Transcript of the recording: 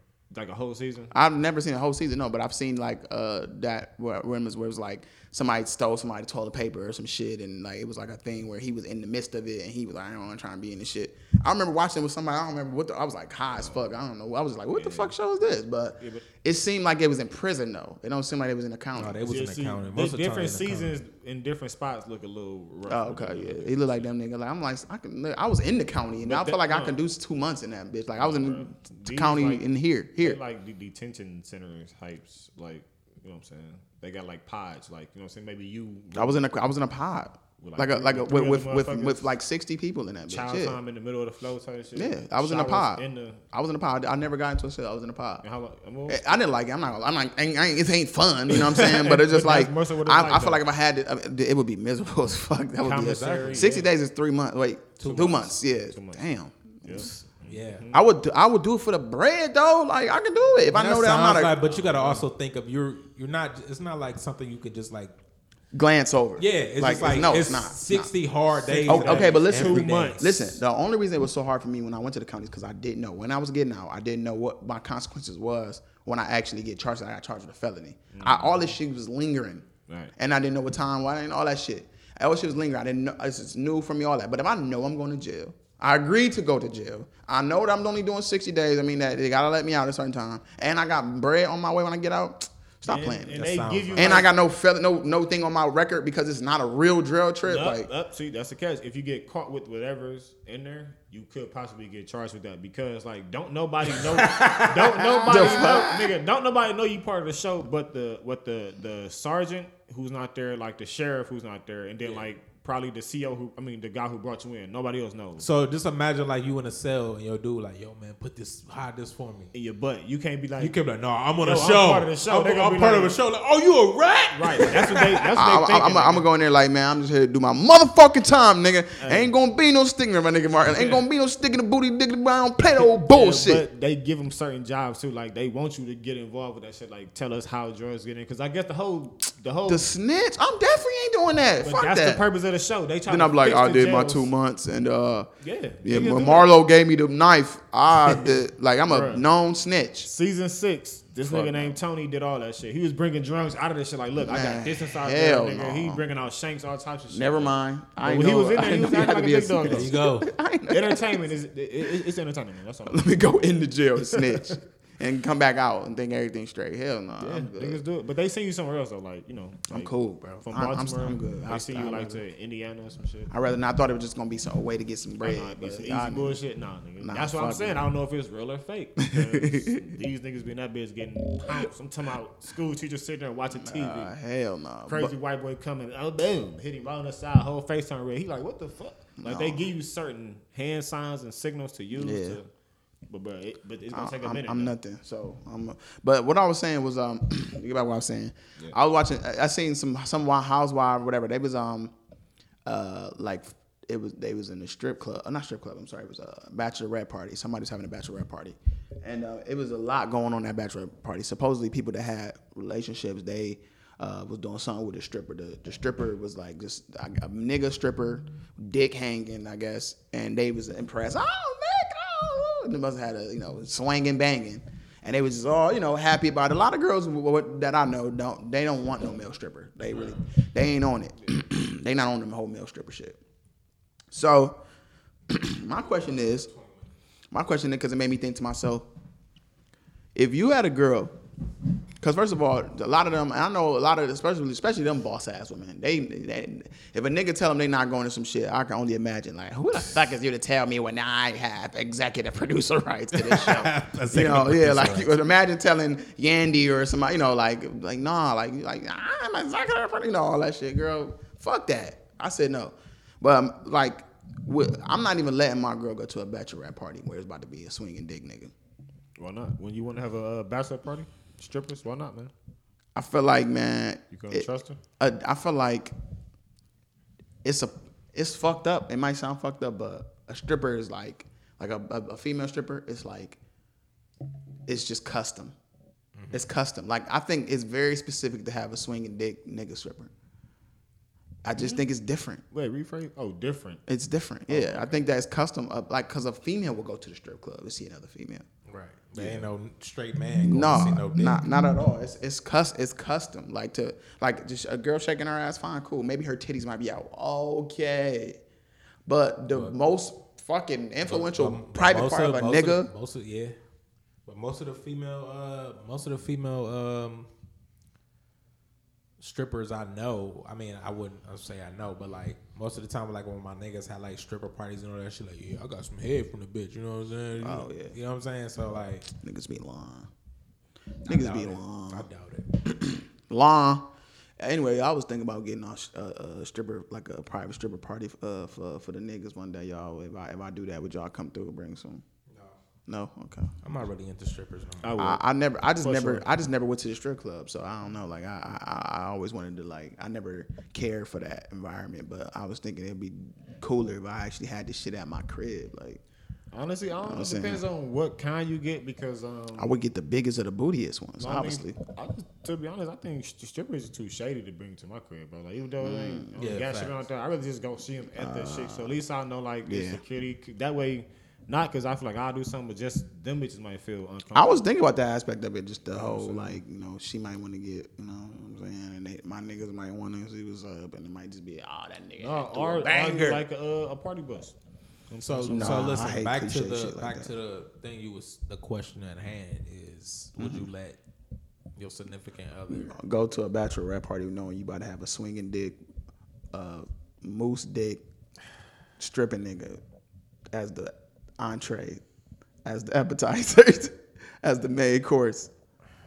Like a whole season. I've never seen a whole season, no, but I've seen like uh that where rumors where it was like somebody stole somebody's toilet paper or some shit, and like it was like a thing where he was in the midst of it and he was like, I don't want to try and be in this shit. I remember watching it with somebody. I don't remember what the, I was like high as fuck. I don't know. I was like, what the fuck show is this? But, but- it seemed like it was in prison though. It don't seem like it was in the county. No, they was in Yeah, the see, county. the Most of the time, different they in the county. seasons in different spots look a little rough. Oh, okay, yeah. He looked like them nigga. Like I'm like I can. I was in the county, and I that- felt like I no. can do two months in that bitch. Like I was in the These, county like- in here, They're here. like the detention centers hypes, like you know what I'm saying. They got like pods, like you know what I'm saying. Maybe you I was in a I was in a pod, With, like like, a like a three with other with with, motherfuckers? with like sixty people in that bitch. child Yeah. time in the middle of the flow type shit. Yeah, I was in a Showers pod. In the I was in a pod. I never got into a cell. I was in a pod. and how long? I'm all- I- I didn't like it. I'm not. I'm not. I ain't, I ain't, it ain't fun. You know what I'm saying? But it's just But that's like more so what it's I, like, I feel though. like if I had it, I mean, it would be miserable as fuck. That would be Commissary, sixty yeah. days is three months. Wait, two, months. Yeah. months. Damn. Yeah. I would. do- I would do it for the bread though. Like I can do it if Mm-hmm. I know that I'm sounds not a like, but you gotta also think of you're you're not. It's not like something you could just like. glance over. Yeah, it's just like no, it's, it's, not it's not. sixty hard days. Oh, of okay, that but listen, every Two day. months. Listen, the only reason it was so hard for me when I went to the county is because I didn't know. When I was getting out, I didn't know what my consequences was when I actually get charged. I got charged with a felony. I, all this shit was lingering, Mm-hmm. Right. and I didn't know what time. Why I didn't all that shit? All shit was lingering. I didn't know. It's it's new for me. All that. But if I know I'm going to jail, I agreed to go to jail. I know that I'm only doing 60 days. I mean that they gotta let me out at a certain time, and I got bread on my way when I get out. Stop playing. and, and That they sounds give you like- and like, I got no fel- no no thing on my record because it's not a real drill trip. up, like up. See, that's the catch. If you get caught with whatever's in there, you could possibly get charged with that because, like, don't nobody know, don't nobody The know, nigga, don't nobody know you part of the show, but the what the the sergeant who's not there, like the sheriff who's not there, and then like probably the CEO who, I mean, the guy who brought you in. Nobody else knows. So just imagine like you in a cell and your dude like, yo man, put this hide this for me. in your butt, you can't be like, You can be like, no, I'm on Yo, a I'm show. part of the show. They I'm, gonna I'm be part like- of a show. Like, oh, you a rat? right? That's what they. That's I'm, what they thinking. gonna go in there like, man, I'm just here to do my motherfucking time, nigga. Ain't gonna be no sticking my nigga Martin. Ain't gonna be no sticking the booty, digging brown, play the old Yeah, bullshit. but they give them certain jobs too. Like they want you to get involved with that shit. Like tell us how drugs get in. Because I guess the whole, the whole, the snitch, I'm definitely ain't doing that. but Fuck that's that. the purpose of the show. They try. then to I'm like, fix I the did my jails. two months, and uh, Yeah, yeah. niggas When do Marlo gave me the knife, I did, like I'm a known snitch. Season six, this Fuck nigga no. named Tony did all that shit. He was bringing drugs out of this shit. Like, look, I Man, got this inside there, hell nigga. no. He bringing out shanks, all types of shit. Never mind. I But ain't when he know- was in I there, he ain't was know had acting to like be a a big dog. secret. There you go. I ain't know. Entertainment is it, it, it's entertainment. That's all. Let me go into jail and snitch and come back out and think everything's straight. Hell no. Yeah, I'm good. niggas do it, but they send you somewhere else though. Like you know, I'm like, cool, bro. From I'm- I'm- Baltimore, I'm good. They I- send I you like rather- to Indiana or some shit. I rather not. I thought it was just gonna be some way to get some bread. Nah, it'd be but some y'all Uh-huh, easy niggas- bullshit. Nah, nigga. Nah, That's what I'm fuck saying. it. I don't know if it's real or fake. 'cause these niggas be in that bitch getting pounced. I'm talking about school teachers sitting there watching TV. Uh, hell no. Crazy white boy coming, oh boom, hit him right on the side, whole face turn red. He like, what the fuck? Like they No. give you certain hand signs and signals to use. Yeah. To, but bro, it, but it's gonna I, take a am minute. Uh, I'm though. nothing. So I'm. a- But what I was saying was um. get back what I was saying. I was watching. I, I seen some some Wild housewife whatever. They was um, uh, like it was they was in a strip club. uh, Not strip club. I'm sorry. It was a bachelorette party. Somebody was having a bachelorette party, and uh, it was a lot going on at that bachelorette party. Supposedly people that had relationships they. Uh, was doing something with a stripper. The, the stripper was like just a, a nigga stripper, dick hanging, I guess. And they was impressed. Oh, nigga, oh, and they must have had a you know swinging banging and they was just all you know happy about it. a lot of girls w- w- that i know don't they don't want no male stripper they really they ain't on it they not on the whole male stripper shit so my question is my question is because it made me think to myself if you had a girl because first of all a lot of them and i know a lot of especially especially them boss ass women they, they if a nigga tell them they not going to some shit i can only imagine like who the fuck is you to tell me when i have executive producer rights to this show you Executive know, yeah, producer like rights. imagine telling Yandy or somebody, you know, like like nah, like like "Ah, I'm executive, producer," you know, all that shit, girl. Fuck that. I said no, but um, like wi- I'm not even letting my girl go to a bachelorette party where it's about to be a swinging dick nigga. Why not? When you want to have a uh, bachelor party, strippers, why not, man? I feel like man, You gonna it- trust her? I, I feel like it's a it's fucked up. It might sound fucked up, but a stripper is like like a, a, a female stripper. It's like it's just custom. Mm-hmm. It's custom. Like I think it's very specific to have a swinging dick nigga stripper. I Mm-hmm. just think it's different. Wait, rephrase. Oh, different. It's different. Oh, Yeah, I think that's custom. Of, like because a female will go to the strip club to see another female. Right. There ain't no straight man. Going No, to see no dick. not not at all. It's it's cus it's custom. Like to like just a girl shaking her ass, fine, cool. Maybe her titties might be out. Okay. But the most fucking influential But private most part of a most nigga. the- most of yeah, but most of the female, uh, most of the female um, strippers I know. I mean, I wouldn't say I know, but like most of the time, like when my niggas had like stripper parties and all that shit, like yeah, I got some head from the bitch. You know what I'm saying? You Oh, know- yeah. You know what I'm saying? So like, niggas be lying. I Niggas doubt be it. lying. I doubt it. Long. Anyway, I was thinking about getting a, sh- a, a stripper, like a private stripper party uh, for for the niggas one day, y'all. If I if I do that, would y'all come through and bring some? No, No, okay. I'm not really into strippers. No. I would. I, I never, I just For never, sure. I just never went to the strip club, so I don't know. Like I, I, I- I always wanted to like, I never cared for that environment, but I was thinking it'd be cooler if I actually had this shit at my crib. Like Honestly, I don't know. I'm It saying. depends on what kind you get because um. I would get the biggest of the bootiest ones, I mean, obviously. I just, to be honest, I think st- strippers are too shady to bring to my crib, bro. Like even though they Mm. ain't I don't Yeah, got shit facts. out there, I really just go see them at that shit. So at least I know like the yeah. security. That way, not because I feel like I'll do something, but just them bitches might feel uncomfortable. I was thinking about that aspect of it, just the whole like, you know, she might want to get, you know, what I'm saying, and they, my niggas might want to see what's up, and it might just be, oh, that nigga, No, threw or, a or banger. you like a, a party bus. So, Nah, so I listen. hate Back to cliche the shit like back that. to the thing you was the question at hand is would Mm-hmm. you let your significant other go to a bachelorette party knowing you about to have a swinging dick, uh, moose dick, stripping nigga as the entree, as the appetizer, as the main course,